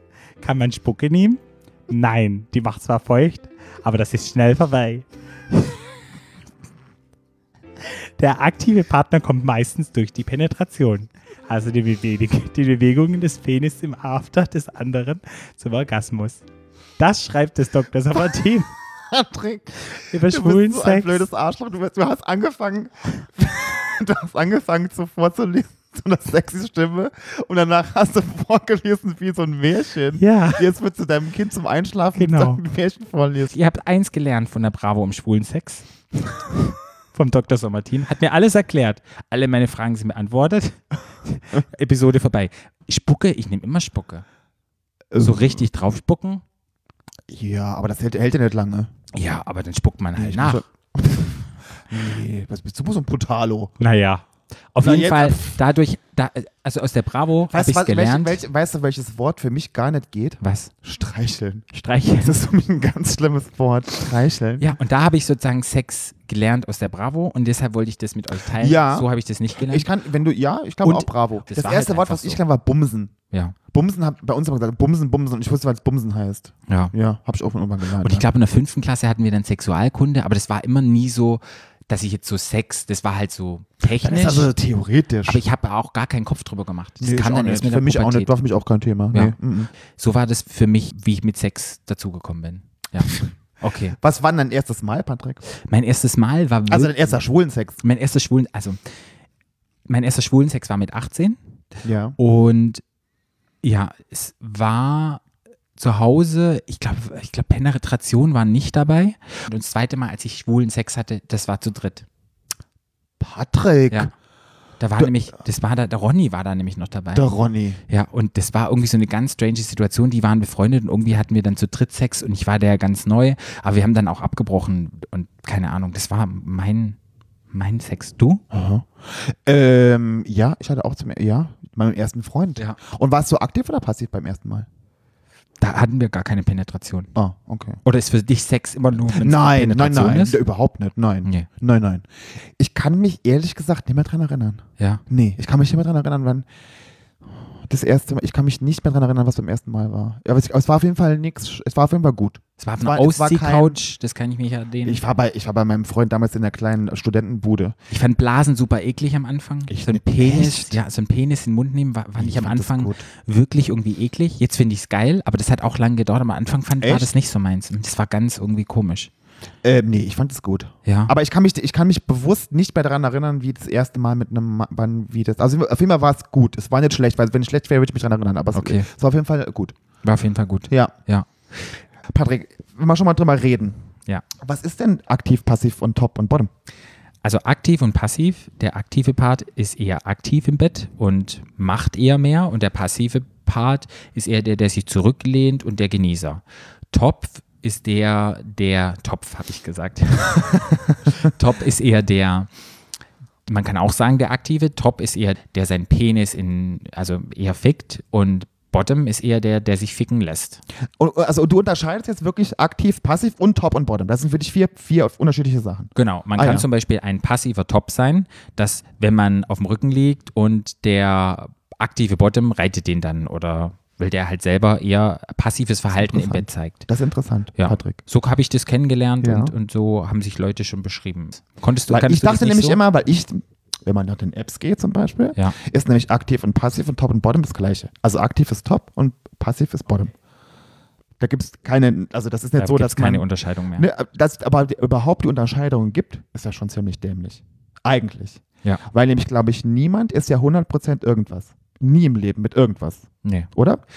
Kann man Spucke nehmen? Nein, die macht zwar feucht, aber das ist schnell vorbei. Der aktive Partner kommt meistens durch die Penetration, also die, Bewegung, die Bewegungen des Penis im After des anderen zum Orgasmus. Das schreibt es Dr. Sabatin Patrick. über Du schwulen bist so ein Sex. blödes Arschloch. Du, bist, du hast angefangen, du hast angefangen zu vorzulesen, so eine sexy Stimme. Und danach hast du vorgelesen wie so ein Märchen. Ja. Jetzt wird zu deinem Kind zum Einschlafen Genau. ein Märchen vorlesen. Ihr habt eins gelernt von der Bravo im schwulen Sex. Vom Dr. Sommertin. Hat mir alles erklärt. Alle meine Fragen sind beantwortet. Episode vorbei. Spucke, ich nehme immer Spucke. So richtig draufspucken. Ja, aber das hält, hält ja nicht lange. Ja, aber dann spuckt man halt Ich nach. muss ja- nee, was bist du so ein Brutalo? Naja. Auf Na, jeden jetzt- Fall, dadurch, da, also aus der Bravo Weißt, habe du, was, ich welche, gelernt. welche, weißt du, welches Wort für mich gar nicht geht? was? Streicheln. Streiche. Das ist für mich ein ganz schlimmes Wort. Streicheln. Ja, und da habe ich sozusagen Sex gelernt aus der Bravo und deshalb wollte ich das mit euch teilen. Ja. So habe ich das nicht gelernt. Ich kann, wenn du, ja, ich glaube Und auch Bravo. das Das, war erste halt Wort, einfach was ich so. kann, war Bumsen. ja. Bumsen hat bei uns immer gesagt, Bumsen, Bumsen. Und ich wusste, was Bumsen heißt. Ja. Ja, habe ich auch von irgendwann gelernt. ne? Und ich ja. glaube, in der fünften Klasse hatten wir dann Sexualkunde, aber das war immer nie so, dass ich jetzt so Sex, das war halt so das technisch. ist also theoretisch. aber ich habe auch gar keinen Kopf drüber gemacht. Das Nee, ich kam auch dann nicht. erst mit Für der mich auch Pubertät. nicht, war für mich auch kein Thema. Ja. Nee. mhm. So war das für mich, wie ich mit Sex dazugekommen bin. Ja. Okay. Was war denn dein erstes Mal, Patrick? Mein erstes Mal war Also wirklich- dein erster Schwulensex. mein erster Schwulen, also mein erster Schwulensex war mit 18 Ja. und ja, es war zu Hause, ich glaube, ich glaube Penetration war nicht dabei und das zweite Mal, als ich schwulen Sex hatte, das war zu dritt. Patrick. Ja. Da war nämlich, das war da, der Ronny war da nämlich noch dabei. Der Ronny. Ja, und das war irgendwie so eine ganz strange Situation. Die waren befreundet und irgendwie hatten wir dann zu dritt Sex und ich war der ganz neu. Aber wir haben dann auch abgebrochen und keine Ahnung, das war mein, mein Sex. Du? Aha. Ähm, ja, ich hatte auch zum ja, meinem ersten Freund. Ja. Und warst du aktiv oder passiv beim ersten Mal? Da hatten wir gar keine Penetration. Ah, okay. Oder ist für dich Sex immer nur, wenn Nein, nein, Penetration nein, ist? überhaupt nicht. Nein. Nee. Nein, nein. Ich kann mich ehrlich gesagt nicht mehr dran erinnern. Ja. Nee, ich kann mich nicht mehr dran erinnern, wann das erste Mal, ich kann mich nicht mehr dran erinnern, was beim ersten Mal war. Aber es, aber es war auf jeden Fall nichts, es war auf jeden Fall gut. Es war auf Es einer war- es war kein- Ausziehcouch, das kann ich mich ja dehnen. Ich, Ich war bei, ich war bei meinem Freund damals in der kleinen Studentenbude. fand Blasen super eklig am Anfang. Ich- so ein echt? Penis, ja, so ein Penis in den Mund nehmen, war, fand ich, Ich am fand das Anfang gut. wirklich irgendwie eklig. Jetzt finde ich es geil, aber das hat auch lange gedauert. Am Anfang fand, war Echt? das nicht so meins. Das war ganz irgendwie komisch. Ähm, nee, ich fand es gut. Ja. Aber ich kann mich, ich kann mich bewusst nicht mehr daran erinnern, wie das erste Mal mit einem, Ma- wann, wie das. Also auf jeden Fall war es gut. Es war nicht schlecht, weil wenn es schlecht wäre, würde ich mich daran erinnern. Aber Okay. es, es war auf jeden Fall gut. War auf jeden Fall gut. Ja. Ja. Patrick, wenn wir schon mal drüber reden. Ja. Was ist denn aktiv, passiv und top und bottom? Also aktiv und passiv. Der aktive Part ist eher aktiv im Bett und macht eher mehr. Und der passive Part ist eher der, der sich zurücklehnt und der Genießer. Topf ist der, der, Topf habe ich gesagt. Top ist eher der, man kann auch sagen, der aktive. Top ist eher der seinen Penis in, also eher fickt. Und Bottom ist eher der, der sich ficken lässt. Und, also du unterscheidest jetzt wirklich aktiv, passiv und top und bottom. Das sind für dich vier, vier unterschiedliche Sachen. Genau, man Ah, kann ja. zum Beispiel ein passiver Top sein, dass wenn man auf dem Rücken liegt und der aktive Bottom reitet den dann oder weil der halt selber eher passives Verhalten im interessant. Bett zeigt. Das ist interessant, Ja. Patrick. So habe ich das kennengelernt Ja. und, und so haben sich Leute schon beschrieben. Konntest du, Weil kannst ich du das dachte nicht nämlich so? immer, weil ich, wenn man nach den Apps geht zum Beispiel, Ja. ist nämlich aktiv und passiv und top und bottom das gleiche. Also aktiv ist top und passiv ist bottom. Da gibt es keine, also das ist nicht da so, gibt's dass keine man, Unterscheidung mehr. ne, dass aber die- überhaupt die Unterscheidung gibt, ist ja schon ziemlich dämlich. Eigentlich. Ja, Weil nämlich, glaube ich, niemand ist ja 100% irgendwas. Nie im Leben mit irgendwas, nee. oder?